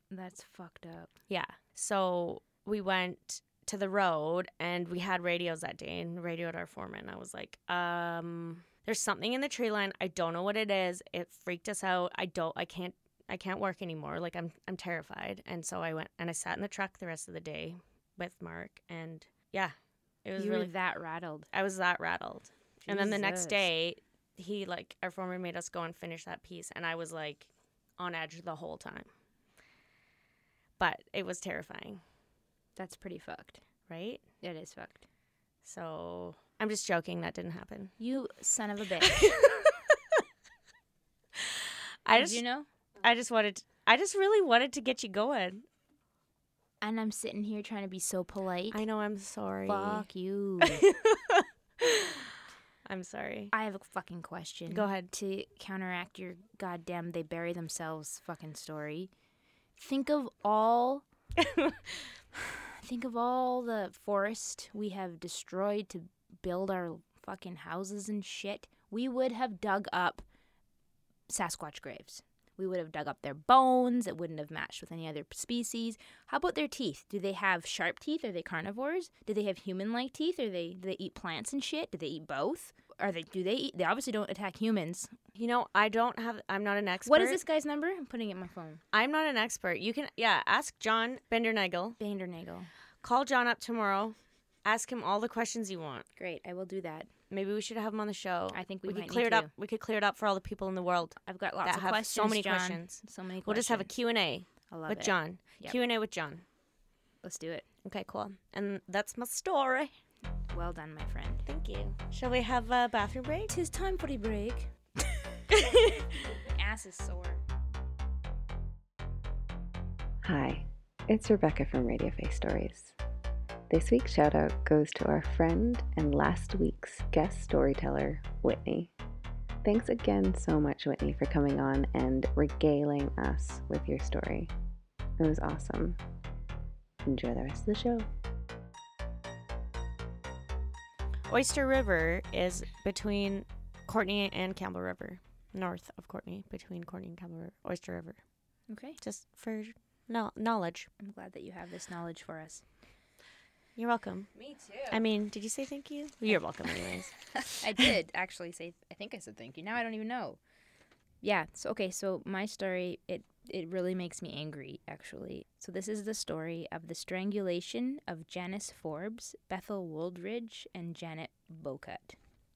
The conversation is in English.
That's fucked up. Yeah. So we went to the road and we had radios that day and radioed our foreman. I was like, um, there's something in the tree line. I don't know what it is. It freaked us out. I don't I can't I can't work anymore. Like I'm I'm terrified. And so I went and I sat in the truck the rest of the day with Mark and yeah. It was you really were that rattled. I was that rattled. And then the next Jesus. day, he like our former made us go and finish that piece, and I was like on edge the whole time. But it was terrifying, That's pretty fucked. right? It is fucked. So I'm just joking. That didn't happen. You son of a bitch. I Did just, you know? I just wanted, to- I just really wanted to get you going. And I'm sitting here trying to be so polite. I know. I'm sorry. Fuck you. I'm sorry. I have a fucking question. Go ahead. To counteract your goddamn they bury themselves fucking story. Think of all think of all the forest we have destroyed to build our fucking houses and shit. We would have dug up Sasquatch graves. We would have dug up their bones. It wouldn't have matched with any other species. How about their teeth? Do they have sharp teeth? Are they carnivores? Do they have human-like teeth? Are they do they eat plants and shit? Do they eat both? Are they do they eat? They obviously don't attack humans. You know, I don't have. I'm not an expert. What is this guy's number? I'm putting it in my phone. I'm not an expert. You can, yeah. Ask John Bendernagel. Bandernagel. Call John up tomorrow. Ask him all the questions you want. Great, I will do that. Maybe we should have him on the show. I think we could might clear need it up. to. We could clear it up for all the people in the world. I've got lots That of have so questions. many John. questions. So many questions. We'll just have a Q and A I love with it. John. Yep. Q and A with John. Let's do it. Okay, cool. And that's my story. Well done, my friend. Thank you. Shall we have a bathroom break? Tis time for a break. Ass is sore. Hi, it's Rebecca from Radio Face Stories. This week's shout out goes to our friend and last week's guest storyteller, Whitney. Thanks again so much, Whitney, for coming on and regaling us with your story. It was awesome. Enjoy the rest of the show. Oyster River is between Courtney and Campbell River, north of Courtney, between Courtney and Campbell River. Oyster River. Okay. Just for no- knowledge. I'm glad that you have this knowledge for us. You're welcome. Me too. I mean, did you say thank you? You're welcome, anyways. I did actually say. I think I said thank you. Now I don't even know. Yeah. So okay. So my story. It it really makes me angry actually. So this is the story of the strangulation of Janice Forbes, Bethel Wooldridge, and Janet Bocutt.